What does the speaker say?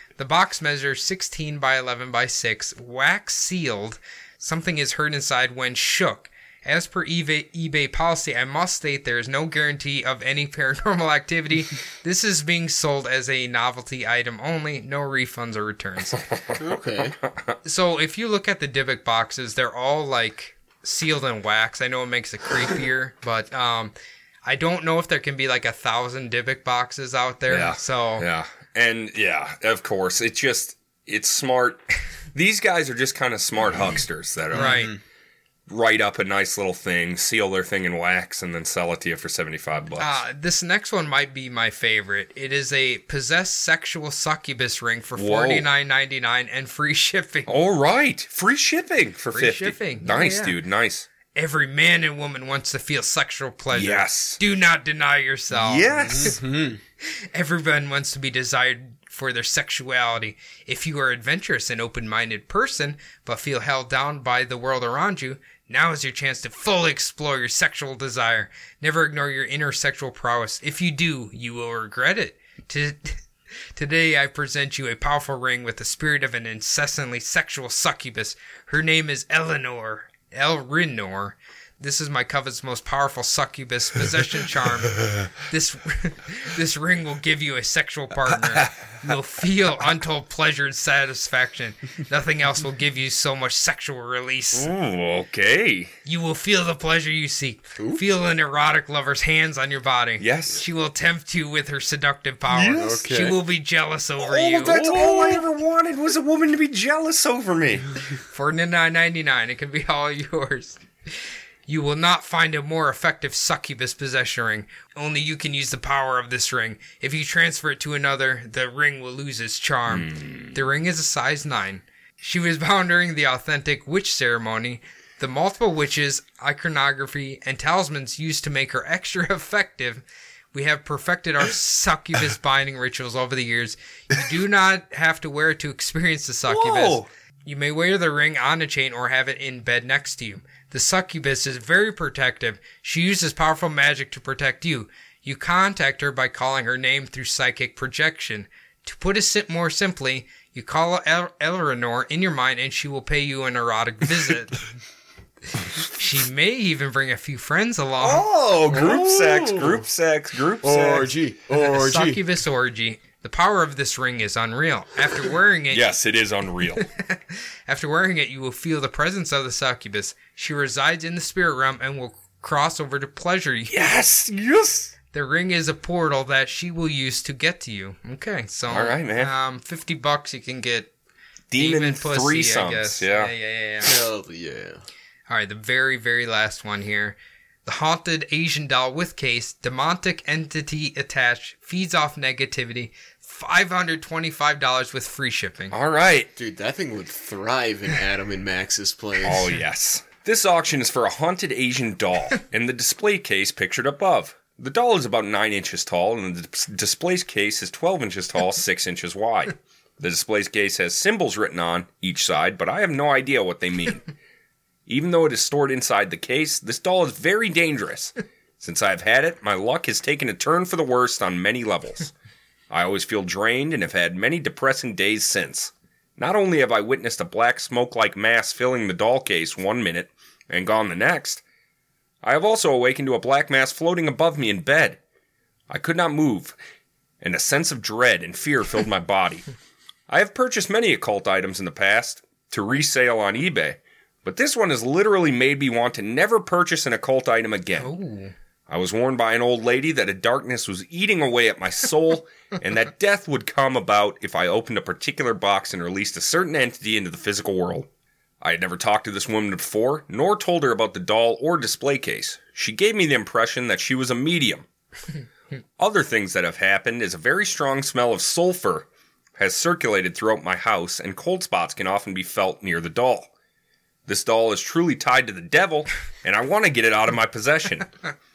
The box measures 16 by 11 by 6, wax sealed. Something is heard inside when shook. As per eBay, eBay policy, I must state there is no guarantee of any paranormal activity. this is being sold as a novelty item only. No refunds or returns. Okay. so if you look at the Dybbuk boxes, they're all like sealed in wax. I know it makes it creepier, but um, I don't know if there can be like a thousand Dybbuk boxes out there. Yeah. So Yeah. And yeah, of course. It's just it's smart. These guys are just kind of smart hucksters that are right. write up a nice little thing, seal their thing in wax, and then sell it to you for seventy five bucks. Uh, this next one might be my favorite. It is a possessed sexual succubus ring for Whoa. forty nine ninety nine and free shipping. All right, free shipping for Free fifty. shipping, yeah, Nice, yeah. dude. Nice. Every man and woman wants to feel sexual pleasure. Yes. Do not deny yourself. Yes. Everyone wants to be desired for their sexuality. If you are adventurous and open minded person, but feel held down by the world around you, now is your chance to fully explore your sexual desire. Never ignore your inner sexual prowess. If you do, you will regret it. To Today I present you a powerful ring with the spirit of an incessantly sexual succubus. Her name is Eleanor. Elrinor. This is my covet's most powerful succubus possession charm. This this ring will give you a sexual partner. You'll feel untold pleasure and satisfaction. Nothing else will give you so much sexual release. Ooh, okay. You will feel the pleasure you seek. Feel an erotic lover's hands on your body. Yes. She will tempt you with her seductive power. Yes. She Okay. will be jealous over Oh, you. that's all I ever wanted was a woman to be jealous over me. For nine ninety nine, it can be all yours. You will not find a more effective succubus possession ring. Only you can use the power of this ring. If you transfer it to another, the ring will lose its charm. The ring is a size 9. She was bound during the authentic witch ceremony. The multiple witches, iconography, and talismans used to make her extra effective. We have perfected our succubus binding rituals over the years. You do not have to wear it to experience the succubus. Whoa. You may wear the ring on a chain or have it in bed next to you. The succubus is very protective. She uses powerful magic to protect you. You contact her by calling her name through psychic projection. To put it sim- more simply, you call El- Eleanor in your mind and she will pay you an erotic visit. she may even bring a few friends along. Oh, group sex, group sex, group sex. Orgy. Oh! Orgy. Succubus orgy. The power of this ring is unreal. After wearing it, Yes, it is unreal. After wearing it, you will feel the presence of the succubus. She resides in the spirit realm and will cross over to pleasure you. yes, yes. The ring is a portal that she will use to get to you. Okay, so All right, man. Um, fifty bucks you can get Demon, demon, pussy. I guess. threesomes. yeah, Yeah. yeah, yeah. yeah. Hell yeah. All right, the very, very last one here. The haunted Asian doll with case, demonic entity attached, feeds off negativity. Five hundred twenty-five dollars with free shipping. All right. Dude, that thing would thrive in Adam and Max's place. Oh, yes. This auction is for a haunted Asian doll in the display case pictured above. The doll is about 9 inches tall, and the dis- display case is 12 inches tall, 6 inches wide. The display case has symbols written on each side, but I have no idea what they mean. Even though it is stored inside the case, this doll is very dangerous. Since I have had it, my luck has taken a turn for the worst on many levels. I always feel drained and have had many depressing days since. Not only have I witnessed a black smoke like mass filling the doll case one minute and gone the next, I have also awakened to a black mass floating above me in bed. I could not move, and a sense of dread and fear filled my body. I have purchased many occult items in the past to resale on eBay, but this one has literally made me want to never purchase an occult item again. I was warned by an old lady that a darkness was eating away at my soul and that death would come about if I opened a particular box and released a certain entity into the physical world. I had never talked to this woman before, nor told her about the doll or display case. She gave me the impression that she was a medium. Other things that have happened is a very strong smell of sulfur has circulated throughout my house, and cold spots can often be felt near the doll. This doll is truly tied to the devil, and I want to get it out of my possession.